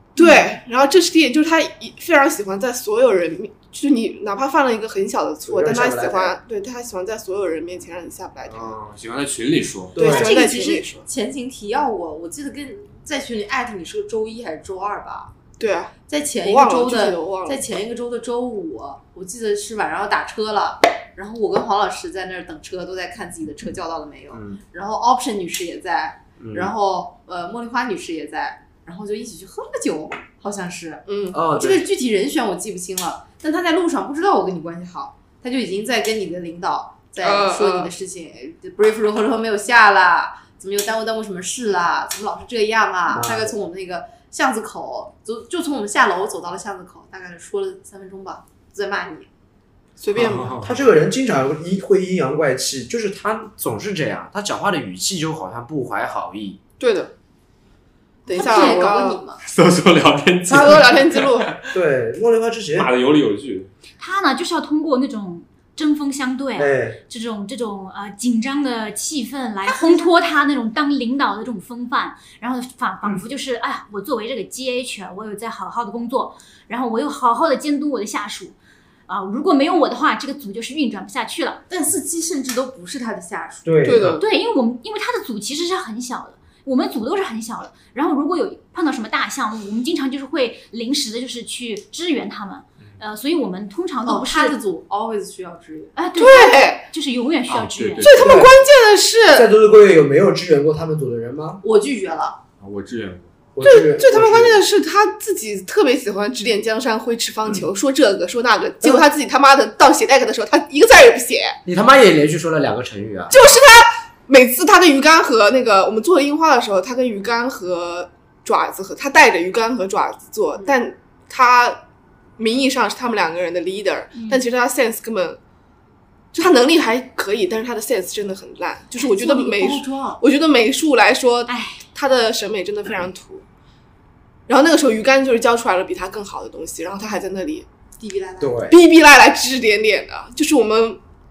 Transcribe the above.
对，然后这是第一，就是他一非常喜欢在所有人面，就是你哪怕犯了一个很小的错，有但人他下不喜来哦欢，对他喜欢在所有人面前让你下不来台。嗯，喜欢在群里说，对，喜这欢个在其群里实。说前情提要我，我记得跟在群里艾特你是个周一还是周二吧，对啊，在前我一个忘了，周具体的的我忘在了。前一个周的周五，我记得是晚上要打车了，然后我跟黄老师在那儿等车，都在看自己的车叫到了没有。嗯然后 Option 女士也在，嗯然后呃茉莉花女士也在，然后就一起去喝了酒，好像是嗯，哦，这对，个具体人选我记不清了。但他在路上不知道我跟你关系好，他就已经在跟你的领导在嗯说你的事情、b r i e f 如何如何没有下啦，怎么又耽误耽误什么事啦，怎么老是这样啊？嗯大概从我们那个巷子口走，就从我们下楼走到了巷子口，大概说了三分钟吧，在骂你。随便吧。他这个人经常阴会阴阳怪气，就是他总是这样，他讲话的语气就好像不怀好意。对的。等一他下，不啊是我也搞过要你吗？ 搜索聊天记他录，多聊天记录。对，茉莉花之前，骂的有理有据，他呢就是要通过那种针锋相对啊，哎，这种这种呃紧张的气氛来烘托他那种当领导的这种风范，然后仿仿佛就是哎呀，我作为这个 GH，我有在好好的工作，然后我有好好的监督我的下属，啊、如果没有我的话，这个组就是运转不下去了。但司机甚至都不是他的下属。 对对的，对，因为我们因为他的组其实是很小的，我们组都是很小的。然后如果有碰到什么大项目，我们经常就是会临时的，就是去支援他们。呃，所以我们通常都哦不，是他的组 always 需要支援。啊，对，对，就是永远需要啊支对援。对，最他妈关键的是，在座的各位有没有支援过他们组的人吗？我拒绝了，我志愿过，我最最他妈关键的是他自己特别喜欢指点江山、挥斥方遒，说这个说那个，结果他自己他妈的到写 deck 的时候，他一个字儿也不写。你他妈也连续说了两个成语啊！就是他每次他跟鱼竿和那个我们做樱花的时候，他跟鱼竿和爪子和他带着鱼竿和爪子做，但他名义上是他们两个人的 leader，、嗯但其实他 sense 根本就他能力还可以，但是他的 sense 真的很烂。就是我觉得哎做了一个美包术，装我觉得美术来说，哎，他的审美真的非常土。然后那个时候，鱼竿就是教出来了比他更好的东西，然后他还在那里滴滴答答。对，逼逼赖赖、指指点点的，就是我们